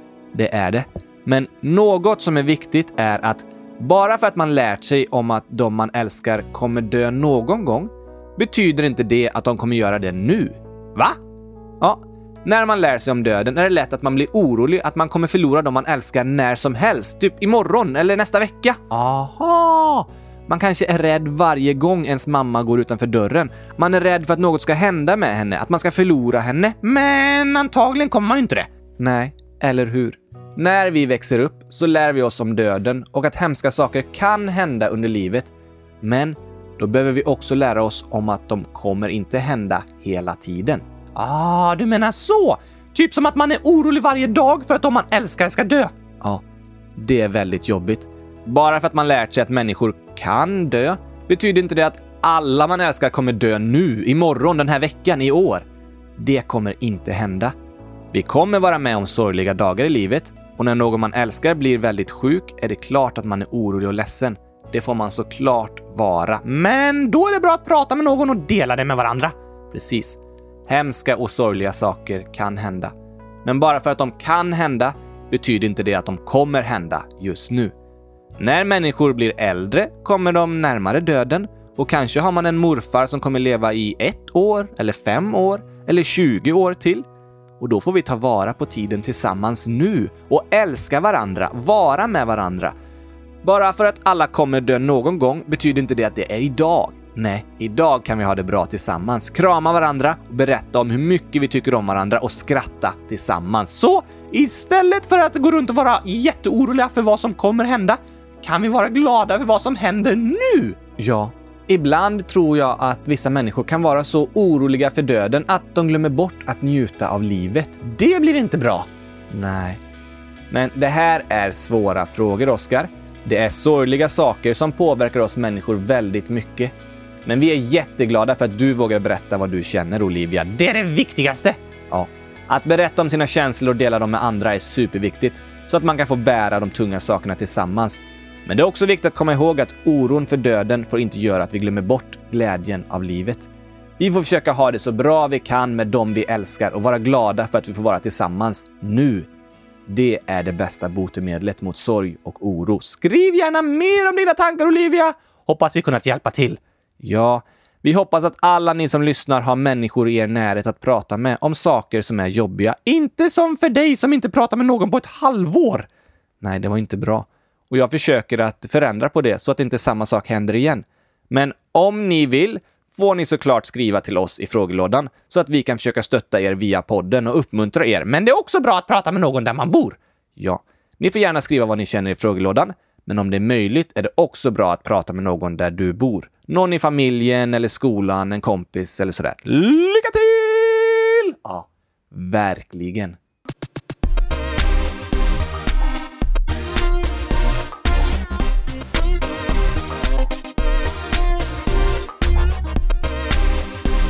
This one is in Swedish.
Det är det. Men något som är viktigt är att bara för att man lärt sig om att de man älskar kommer dö någon gång betyder inte det att de kommer göra det nu. Va? Ja, när man lär sig om döden är det lätt att man blir orolig att man kommer förlora de man älskar när som helst, typ imorgon eller nästa vecka. Aha! Man kanske är rädd varje gång ens mamma går utanför dörren. Man är rädd för att något ska hända med henne, att man ska förlora henne. Men antagligen kommer man ju inte det. Nej, eller hur? När vi växer upp så lär vi oss om döden och att hemska saker kan hända under livet. Men då behöver vi också lära oss om att de kommer inte hända hela tiden. Ah, du menar så! Typ som att man är orolig varje dag för att de man älskar ska dö. Ja, det är väldigt jobbigt. Bara för att man lärt sig att människor kan dö betyder inte det att alla man älskar kommer dö nu, imorgon, den här veckan, i år. Det kommer inte hända. Vi kommer vara med om sorgliga dagar i livet och när någon man älskar blir väldigt sjuk är det klart att man är orolig och ledsen. Det får man såklart vara. Men då är det bra att prata med någon och dela det med varandra. Precis. Hemska och sorgliga saker kan hända. Men bara för att de kan hända betyder inte det att de kommer hända just nu. När människor blir äldre kommer de närmare döden och kanske har man en morfar som kommer leva i ett år, eller fem år, eller 20 år till. Och då får vi ta vara på tiden tillsammans nu och älska varandra, vara med varandra. Bara för att alla kommer dö någon gång betyder inte det att det är idag. Nej, idag kan vi ha det bra tillsammans, krama varandra och berätta om hur mycket vi tycker om varandra och skratta tillsammans. Så istället för att gå runt och vara jätteoroliga för vad som kommer hända kan vi vara glada för vad som händer nu. Ja, Ibland tror jag att vissa människor kan vara så oroliga för döden att de glömmer bort att njuta av livet. Det blir inte bra. Nej. Men det här är svåra frågor, Oskar. Det är sorgliga saker som påverkar oss människor väldigt mycket. Men vi är jätteglada för att du vågar berätta vad du känner, Olivia. Det är det viktigaste! Ja. Att berätta om sina känslor och dela dem med andra är superviktigt, så att man kan få bära de tunga sakerna tillsammans. Men det är också viktigt att komma ihåg att oron för döden får inte göra att vi glömmer bort glädjen av livet. Vi får försöka ha det så bra vi kan med dem vi älskar och vara glada för att vi får vara tillsammans nu. Det är det bästa botemedlet mot sorg och oro. Skriv gärna mer om dina tankar Olivia! Hoppas vi kunnat hjälpa till. Ja, vi hoppas att alla ni som lyssnar har människor i er närhet att prata med om saker som är jobbiga. Inte som för dig som inte pratar med någon på ett halvår. Nej, det var inte bra och jag försöker att förändra på det så att inte samma sak händer igen. Men om ni vill får ni såklart skriva till oss i frågelådan så att vi kan försöka stötta er via podden och uppmuntra er. Men det är också bra att prata med någon där man bor. Ja, ni får gärna skriva vad ni känner i frågelådan, men om det är möjligt är det också bra att prata med någon där du bor. Någon i familjen eller skolan, en kompis eller sådär. Lycka till! Ja, verkligen.